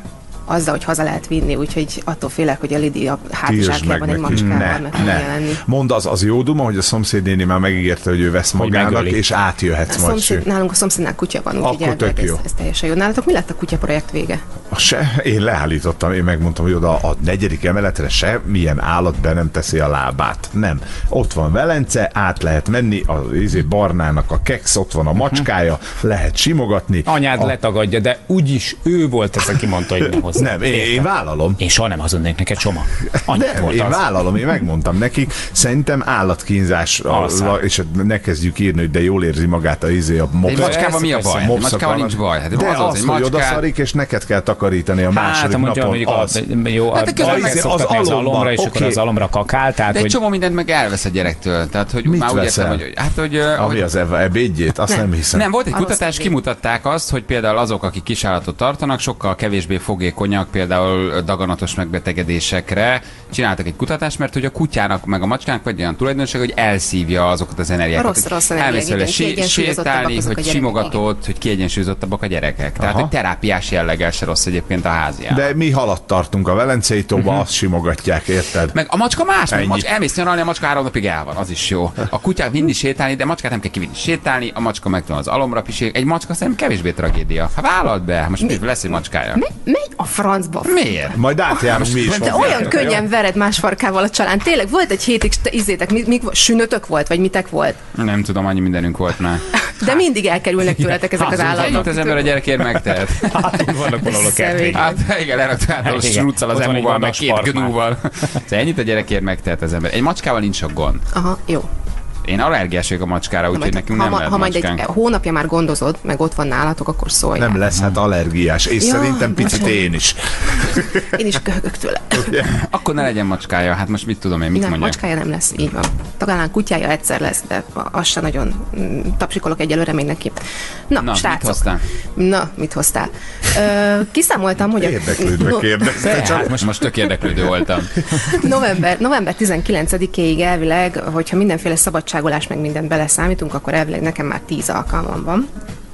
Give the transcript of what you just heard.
azzal, hogy haza lehet vinni, úgyhogy attól félek, hogy a Lidi a hátizsákjában egy macskával meg ne. jelenni. Mondd, az, az jó duma, hogy a szomszédnéni már megígérte, hogy ő vesz magának, megöli. és átjöhetsz A majd szomszéd, nálunk a szomszédnál kutya van, úgyhogy Akkor tök ez, jó. ez teljesen jó. Nálatok mi lett a kutya projekt vége? Se, én leállítottam, én megmondtam, hogy oda a negyedik emeletre se milyen állat be nem teszi a lábát. Nem. Ott van Velence, át lehet menni, a izé, barnának a keks, ott van a macskája, lehet simogatni. Anyád a... letagadja, de úgyis ő volt ez, aki mondta, hogy. Nem, én, én vállalom. Én soha nem hazudnék neked, Soma. Anyád Nem, volt én az. vállalom, én megmondtam nekik, szerintem állatkínzás, a, és ne kezdjük írni, hogy de jól érzi magát a izé a Egy mops. macskában mi a baj? Egy Mopszak macskával nincs baj. Hát de az az, az, egy hogy odaszarik, és neked kell takarítani a Hát, második mondja, napon. mondjuk a, az. jó, Hát hát de az, az, az alomra, és akkor az alomra kakál, tehát De egy csomó mindent meg elvesz a gyerektől. Tehát, hogy Mit már úgy értem, hogy, hát, hogy, Ami hogy az eb- ebédjét, azt nem, hiszem. nem, volt egy kutatás, kimutatták azt, hogy például azok, akik kisállatot tartanak, sokkal kevésbé fogékonyak például daganatos megbetegedésekre. Csináltak egy kutatást, mert hogy a kutyának meg a macskának vagy olyan tulajdonság, hogy elszívja azokat az energiákat. Rossz- hogy rossz energiák, elmész vele sétálni, a hogy simogatod, hogy kiegyensúlyozottabbak a gyerekek. Tehát, Aha. hogy terápiás jelleggel se rossz egyébként a házián. De mi halat tartunk a Velencei tóba, azt simogatják, érted? Meg a macska más, meg a macska, elmész nyaralni, a macska három napig el van, az is jó. A kutyák vinni sétálni, de a macskát nem kell kivinni sétálni, a macska meg az alomra pisil. Egy macska szerintem kevésbé tragédia. Ha vállalt be, most mi lesz egy macskája? Me- megy a francba. Miért? Majd átjárunk mi is. De olyan könnyen vered más farkával a család. Tényleg volt egy hétig, te izétek, mi, mi, sünötök volt, vagy mitek volt? Nem tudom, annyi mindenünk volt már. De mindig elkerülnek tőletek ezek az állatok. az ember a gyerekért megtehet. hátul vannak valahol a kertvény. Hát igen, lerakta át a Igen. strucccal, az Ott van egy emúval, meg két gnúval. Szóval ennyit a gyerekért megtehet az ember. Egy macskával nincs sok gond. Aha, jó. Én allergiás vagyok a macskára, Ha úgyhogy nekünk ha, nem ma- lehet ha majd egy macskánk. hónapja már gondozod, meg ott van nálatok, akkor szólj. Nem lesz, hát allergiás. És Ja, szerintem picit bocsánat. én is. Én is köhögök tőle. Akkor ne legyen macskája, hát most mit tudom én, mit nem, mondjak. macskája nem lesz, így van. Talán kutyája egyszer lesz, de az se nagyon mm, tapsikolok egyelőre még neki. Na, Na, mit srácok. hoztál? Na, mit hoztál? Ö, kiszámoltam, hogy a Érdeklődve no, kérdezte. Csak Hát most, most tök érdeklődő voltam. november, november 19-ig elvileg, hogyha mindenféle szabadságolás meg mindent beleszámítunk, akkor elvileg nekem már 10 alkalmam van.